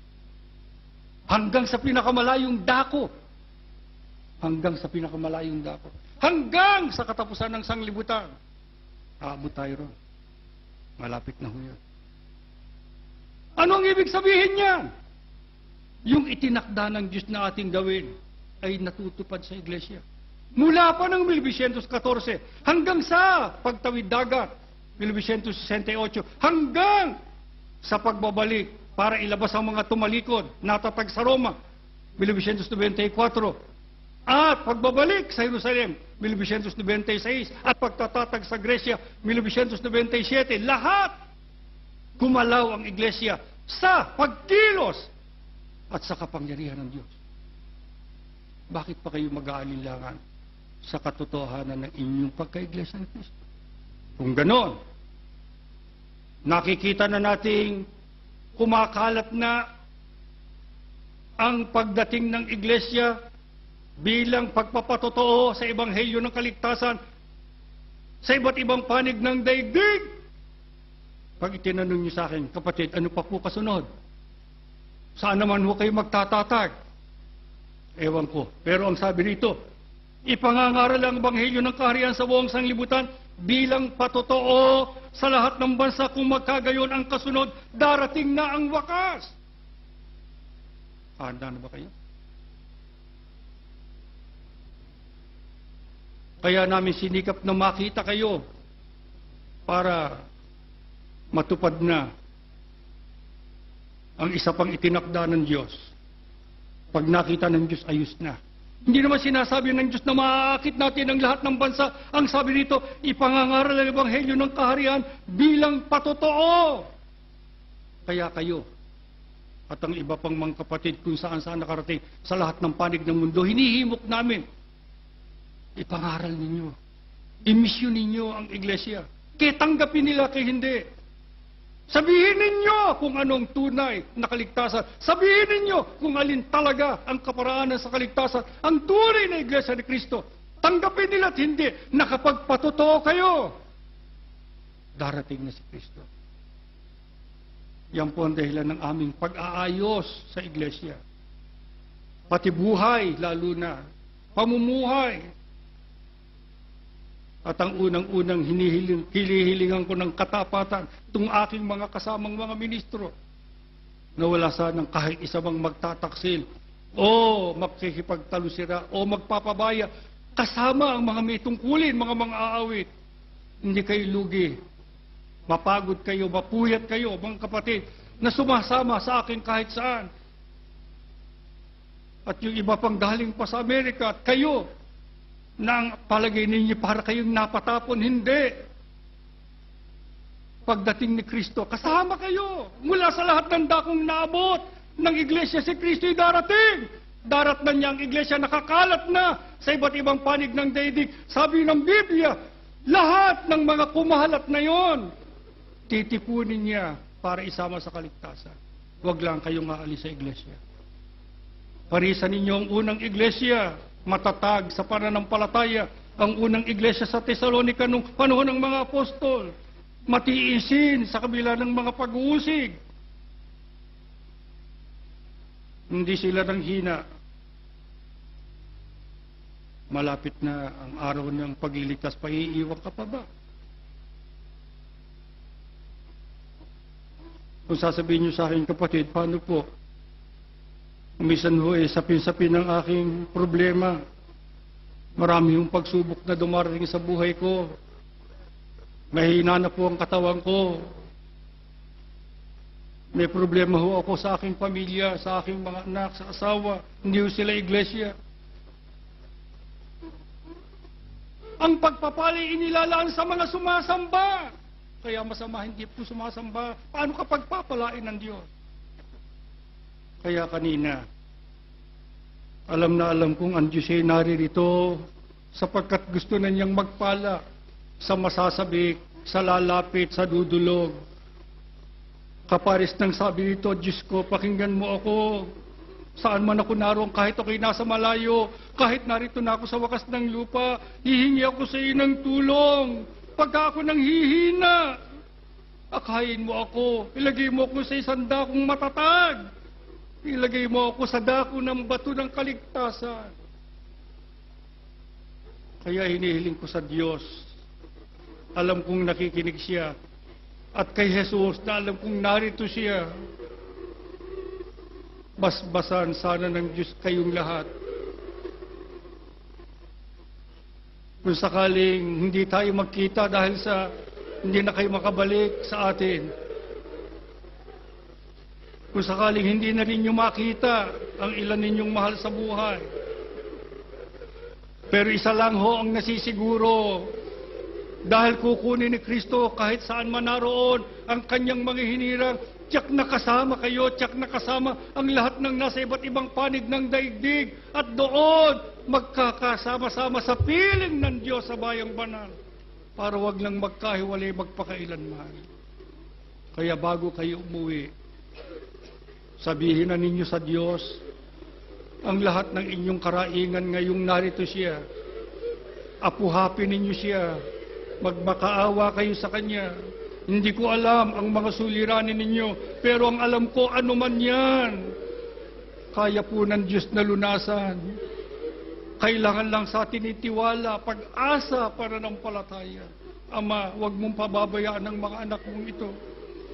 hanggang sa pinakamalayong dako hanggang sa pinakamalayong dako hanggang sa katapusan ng sanglibutan Aabot tayo ron. Malapit na ho yan. Ano ang ibig sabihin niyan? Yung itinakda ng Diyos na ating gawin ay natutupad sa iglesia. Mula pa ng 1914 hanggang sa pagtawid dagat, 1968, hanggang sa pagbabalik para ilabas ang mga tumalikod, natatag sa Roma, 1994, at pagbabalik sa Jerusalem, 1996, at pagtatatag sa Gresya, 1997, lahat kumalaw ang iglesia sa pagkilos at sa kapangyarihan ng Diyos. Bakit pa kayo mag-aalinlangan sa katotohanan ng inyong pagka-iglesia ni Kristo? Kung ganon, nakikita na nating kumakalat na ang pagdating ng iglesia bilang pagpapatotoo sa ebanghelyo ng kaligtasan sa iba't ibang panig ng daigdig. Pag itinanong niyo sa akin, kapatid, ano pa po kasunod? Saan naman ho kayo magtatatag? Ewan ko. Pero ang sabi rito, ipangangaral ang ebanghelyo ng kaharian sa buong sanglibutan bilang patotoo sa lahat ng bansa kung magkagayon ang kasunod, darating na ang wakas. Handa na ba kayo? Kaya namin sinikap na makita kayo para matupad na ang isa pang itinakda ng Diyos. Pag nakita ng Diyos, ayos na. Hindi naman sinasabi ng Diyos na maaakit natin ang lahat ng bansa. Ang sabi dito, ipangangaral ang Ebanghelyo ng kaharian bilang patotoo. Kaya kayo, at ang iba pang mga kapatid kung saan saan nakarating sa lahat ng panig ng mundo, hinihimok namin Ipangaral ninyo. Imisyon ninyo ang iglesia. Kaya tanggapin nila kay hindi. Sabihin ninyo kung anong tunay na kaligtasan. Sabihin ninyo kung alin talaga ang kaparaanan sa kaligtasan. Ang tunay na iglesia ni Kristo. Tanggapin nila at hindi. Nakapagpatotoo kayo. Darating na si Kristo. Yan po ang dahilan ng aming pag-aayos sa iglesia. Pati buhay, lalo na. Pamumuhay, At ang unang-unang hinihiling, hilihilingan ko ng katapatan, itong aking mga kasamang mga ministro, na wala sanang kahit isa mang magtataksil, o makikipagtalusira, o magpapabaya, kasama ang mga may tungkulin, mga mga aawit. Hindi kayo lugi. Mapagod kayo, mapuyat kayo, mga kapatid, na sumasama sa akin kahit saan. At yung iba pang galing pa sa Amerika, at kayo, ang palagay ninyo para kayong napatapon, hindi. Pagdating ni Kristo, kasama kayo. Mula sa lahat ng dakong naabot ng iglesia si Kristo darating. Darat na niya ang iglesia, nakakalat na sa iba't ibang panig ng daigdig. Sabi ng Biblia, lahat ng mga kumahalat na yon, titipunin niya para isama sa kaligtasan. Huwag lang kayong aalis sa iglesia. Parisan ninyo ang unang iglesia, matatag sa pananampalataya, ang unang iglesia sa Tesalonika nung panahon ng mga apostol, matiisin sa kabila ng mga pag-uusig. Hindi sila nang hina. Malapit na ang araw ng pagliligtas, paiiwan ka pa ba? Kung sasabihin niyo sa akin, kapatid, paano po? Umisan ho eh, sapin-sapin ang aking problema. Marami yung pagsubok na dumarating sa buhay ko. Mahina na po ang katawan ko. May problema ho ako sa aking pamilya, sa aking mga anak, sa asawa. Hindi ho sila iglesia. Ang pagpapali inilalaan sa mga sumasamba. Kaya masama hindi po sumasamba. Paano kapag papalain ng Diyos? Kaya kanina, alam na alam kong ang Diyos ay naririto sapagkat gusto na niyang magpala sa masasabik, sa lalapit, sa dudulog. Kaparis ng sabi nito, Diyos ko, pakinggan mo ako. Saan man ako naroon, kahit ako'y nasa malayo, kahit narito na ako sa wakas ng lupa, hihingi ako sa iyo ng tulong. Pagka ako nang hihina, akayin mo ako, ilagay mo ako sa isang dakong matatag. Ilagay mo ako sa dako ng bato ng kaligtasan. Kaya hinihiling ko sa Diyos. Alam kong nakikinig siya. At kay Jesus na alam kong narito siya. Basbasan sana ng Diyos kayong lahat. Kung sakaling hindi tayo magkita dahil sa hindi na kayo makabalik sa atin. Kung sakaling hindi na rin nyo makita ang ilan ninyong mahal sa buhay. Pero isa lang ho ang nasisiguro. Dahil kukunin ni Kristo kahit saan man naroon ang kanyang mga hinirang, tiyak na kasama kayo, tiyak na kasama ang lahat ng nasa iba't ibang panig ng daigdig. At doon, magkakasama-sama sa piling ng Diyos sa bayang banal. Para wag lang magkahiwalay magpakailanman. Kaya bago kayo umuwi, Sabihin na ninyo sa Diyos, ang lahat ng inyong karaingan ngayong narito siya. Apuhapin ninyo siya. Magmakaawa kayo sa Kanya. Hindi ko alam ang mga suliranin ninyo, pero ang alam ko ano man yan. Kaya po ng Diyos na lunasan. Kailangan lang sa atin itiwala, pag-asa para ng palataya. Ama, huwag mong pababayaan ang mga anak mong ito.